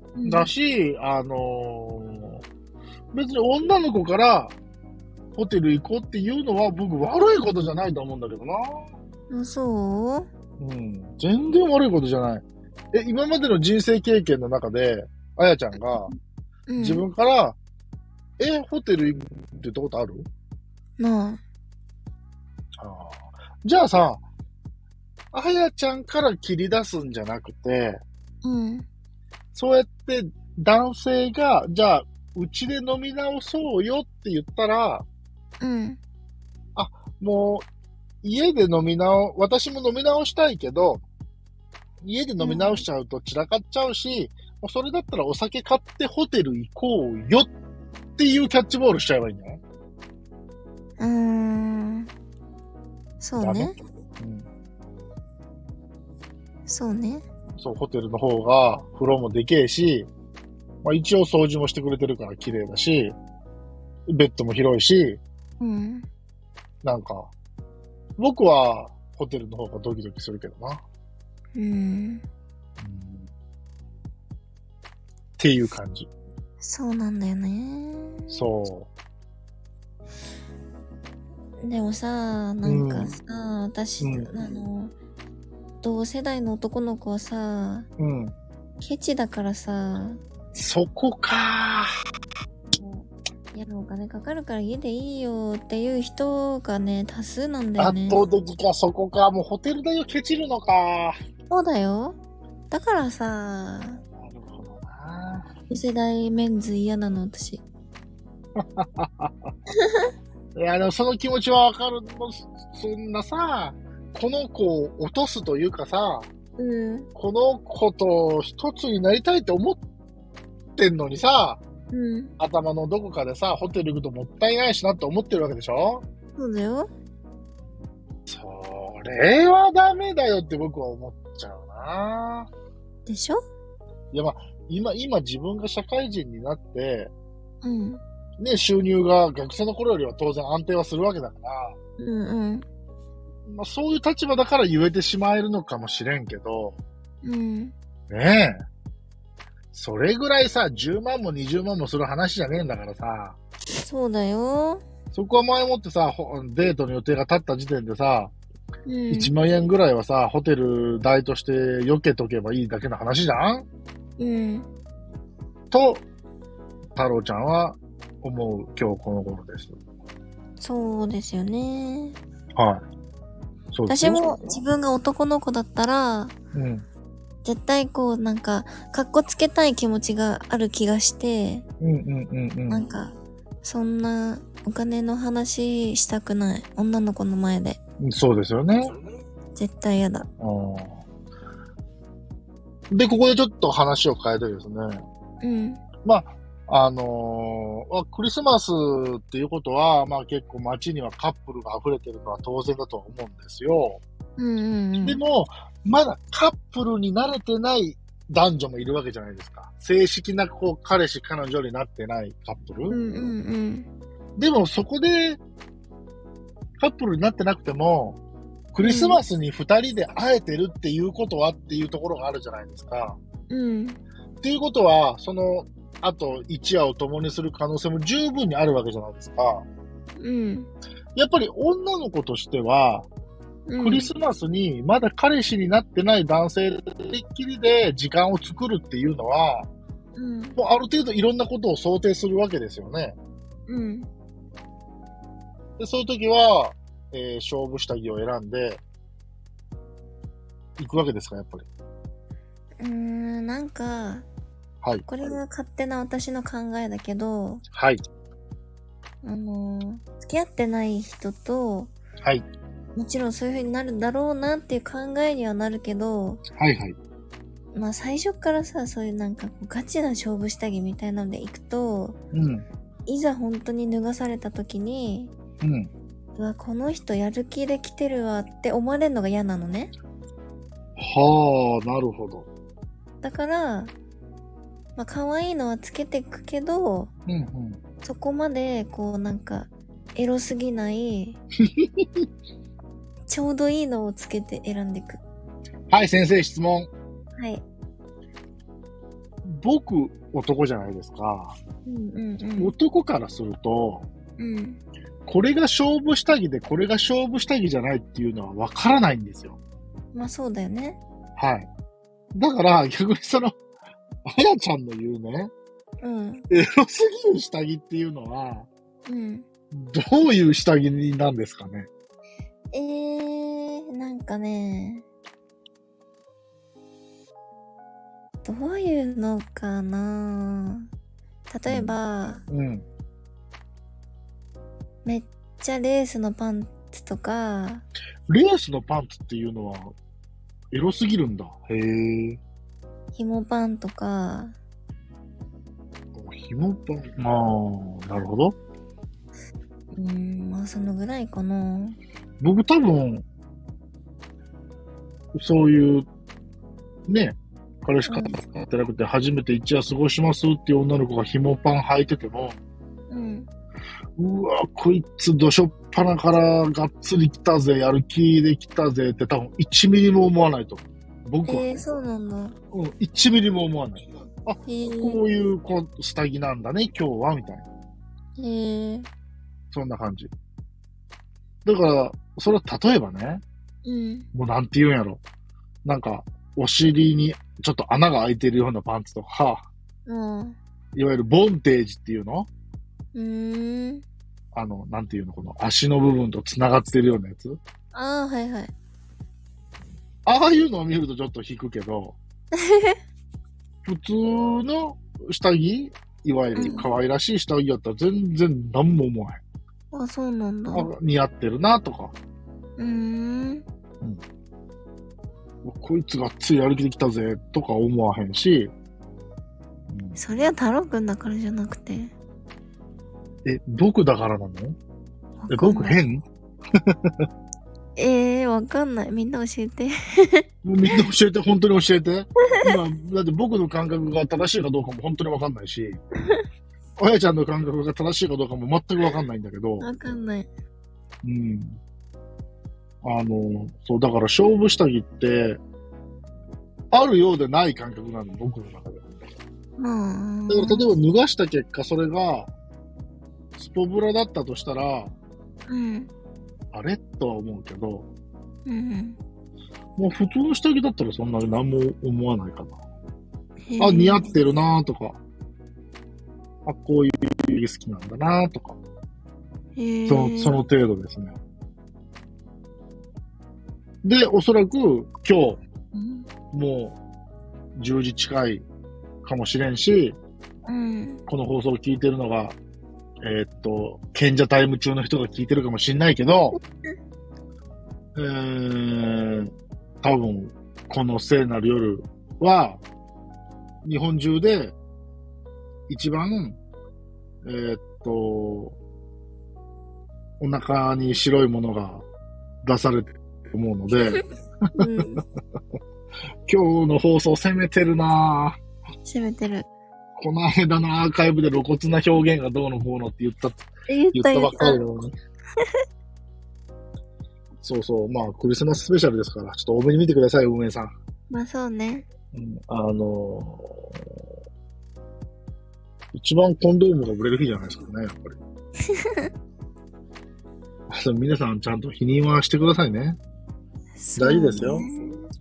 うんだし、あのー別に女の子からホテル行こうっていうのは僕悪いことじゃないと思うんだけどな。あそううん、全然悪いことじゃない。え、今までの人生経験の中で、あやちゃんがうん、自分から、え、ホテルって言ったことあるなああーじゃあさ、あやちゃんから切り出すんじゃなくて、うんそうやって男性が、じゃあ、うちで飲み直そうよって言ったら、うんもう、家で飲み直、私も飲み直したいけど、家で飲み直しちゃうと散らかっちゃうし、もうそれだったらお酒買ってホテル行こうよっていうキャッチボールしちゃえばいいんじゃないうーんそうねうん、そうねそう、ホテルの方が風呂もでけえし、まあ一応掃除もしてくれてるから綺麗だし、ベッドも広いし、うんなんか、僕はホテルの方がドキドキするけどな。うっんていう感じ。そうなんだよねそでもさなんかさ、私、うんあの同世代の男の子はさう。うん。ケチだからさそこかもういやお金かかるから家でいいよっていう人がね多数なんだよね圧倒的か、そこか。もうホテル代をケチるのか。そうだよだからさなるほどな。同世代メンズ嫌なの私いや、でもその気持ちはわかるの。そんなさ、この子を落とすというかさ、うんこの子と一つになりたいって思ってんのにさ、うん頭のどこかでさ、ホテル行くともったいないしなって思ってるわけでしょそうだよそれはダメだよって僕は思っちゃうなでしょいやまあ、今、今自分が社会人になって、うんね、収入が学生の頃よりは当然安定はするわけだから、うんまあそういう立場だから言えてしまえるのかもしれんけど、うんうんねえ。それぐらいさ、10万も20万もする話じゃねえんだからさ、そうだよそこは前もってさ、ほデートの予定が立った時点でさ、うん1万円ぐらいはさ、ホテル代として避けとけばいいだけの話じゃんうんと、太郎ちゃんは思う今日この頃です。そうですよねはい。そうです私よも自分が男の子だったらうん。絶対こうなんかかっこつけたい気持ちがある気がして、うんうんうんうなんん。かそんなお金の話したくない女の子の前でそうですよね。絶対嫌だうんで、ここでちょっと話を変えてですね。うんあのーまあクリスマスっていうことは、まあ結構街にはカップルが溢れてるのは当然だとは思うんですよ。うんうんうでんも、まだカップルに慣れてない男女もいるわけじゃないですか。正式なこう彼氏彼女になってないカップル。うんうんうんでもそこで、カップルになってなくても、クリスマスに二人で会えてるっていうことはっていうところがあるじゃないですか。うんっていうことは、その、あと一夜を共にする可能性も十分にあるわけじゃないですか。うんやっぱり女の子としては、うんクリスマスにまだ彼氏になってない男性でっきりで時間を作るっていうのは、うんもうある程度いろんなことを想定するわけですよね。うんで、そういう時は、えー勝負下着を選んで、行くわけですか、やっぱり。うーんなんかはい。これが勝手な私の考えだけどはい。あのー付き合ってない人とはい。もちろんそういう風になるだろうなっていう考えにはなるけどはいはい。まあ最初からさそういうなんかこうガチな勝負下着みたいなので行くとうん。いざ本当に脱がされた時にうん。うわこの人やる気で来てるわって思われるのが嫌なのねはあ、なるほど。だからまあ可愛いのはつけてくけどうんうん。そこまでこうなんかエロすぎないちょうどいいのをつけて選んでいくはい、先生質問。はい僕、男じゃないですか。うんうんうん男からすると、うんこれが勝負下着で、これが勝負下着じゃないっていうのはわからないんですよ。まあそうだよねはい。だから、逆にその、あやちゃんの言うね、うん。エロすぎる下着っていうのは、うん。どういう下着なんですかねえー、なんかね、どういうのかな例えば、うん。めっちゃレースのパンツとか、レースのパンツっていうのは、エロすぎるんだ。へえ。紐パンとか、紐パン。ああ、なるほど。うん、まあそのぐらいかな僕多分、そういう、ね、彼しかやってなくて、初めて一夜過ごしますっていう女の子が紐パン履いてても、うん。うわ、こいつ、どしょっぱなからがっつり来たぜ、やる気で来たぜって多分1ミリも思わないと思う。僕は、えー、そうなんだ。うん、1ミリも思わない。へーこういうこう下着なんだね、今日は、みたいな。へーそんな感じ。だから、それは例えばね、うん。もうなんて言うんやろ。なんか、お尻にちょっと穴が開いてるようなパンツとか、ああ。いわゆるボンテージっていうのうーん。あの、なんていうのこの足の部分と繋がってるようなやつああ、はいはい。ああいうのを見るとちょっと引くけ ど、普通の下着いわゆる可愛らしい下着やったら全然何も思わへあ、そうなんだ。ん。あ似合ってるなとか、うーん。こいつがっつり歩きできたぜとか思わへんし、うんそれは太郎くんだからじゃなくて。え、僕だからなのえ、僕変ええー、わかんない。みんな教えて。もうみんな教えて、本当に教えて。今、だって僕の感覚が正しいかどうかも本当にわかんないし、あやちゃんの感覚が正しいかどうかも全くわかんないんだけど、わかんない。うん。あの、そう、だから勝負下着って、あるようでない感覚なの、僕の中で。まあ。だから例えば脱がした結果、それが、スポブラだったとしたら、うん。あれとは思うけど、うん。もう普通の下着だったらそんなに何も思わないかな。へーあ、似合ってるなとか、あ、こういう好きなんだなとか、へーそのその程度ですね。で、おそらく今うん日、もう10時近いかもしれんし、うん。この放送を聞いてるのが、えーっと、賢者タイム中の人が聞いてるかもしれないけど、えー、多分、この聖なる夜は、日本中で、一番、えーっと、お腹に白いものが出されてると思うので、うん。今日の放送攻めてるなぁ。閉めてる。この間のアーカイブで露骨な表現がどうのこうのって言った言っ言ったた言ばっっかたり。なのに。 そうそう、まあクリスマススペシャルですから、ちょっと多めに見てください、運営さん。まあそうね。うん、あのー一番コンドームが売れる日じゃないですかね、やっぱり。 あと皆さん、ちゃんと否認はしてくださいね。大事ですよそうね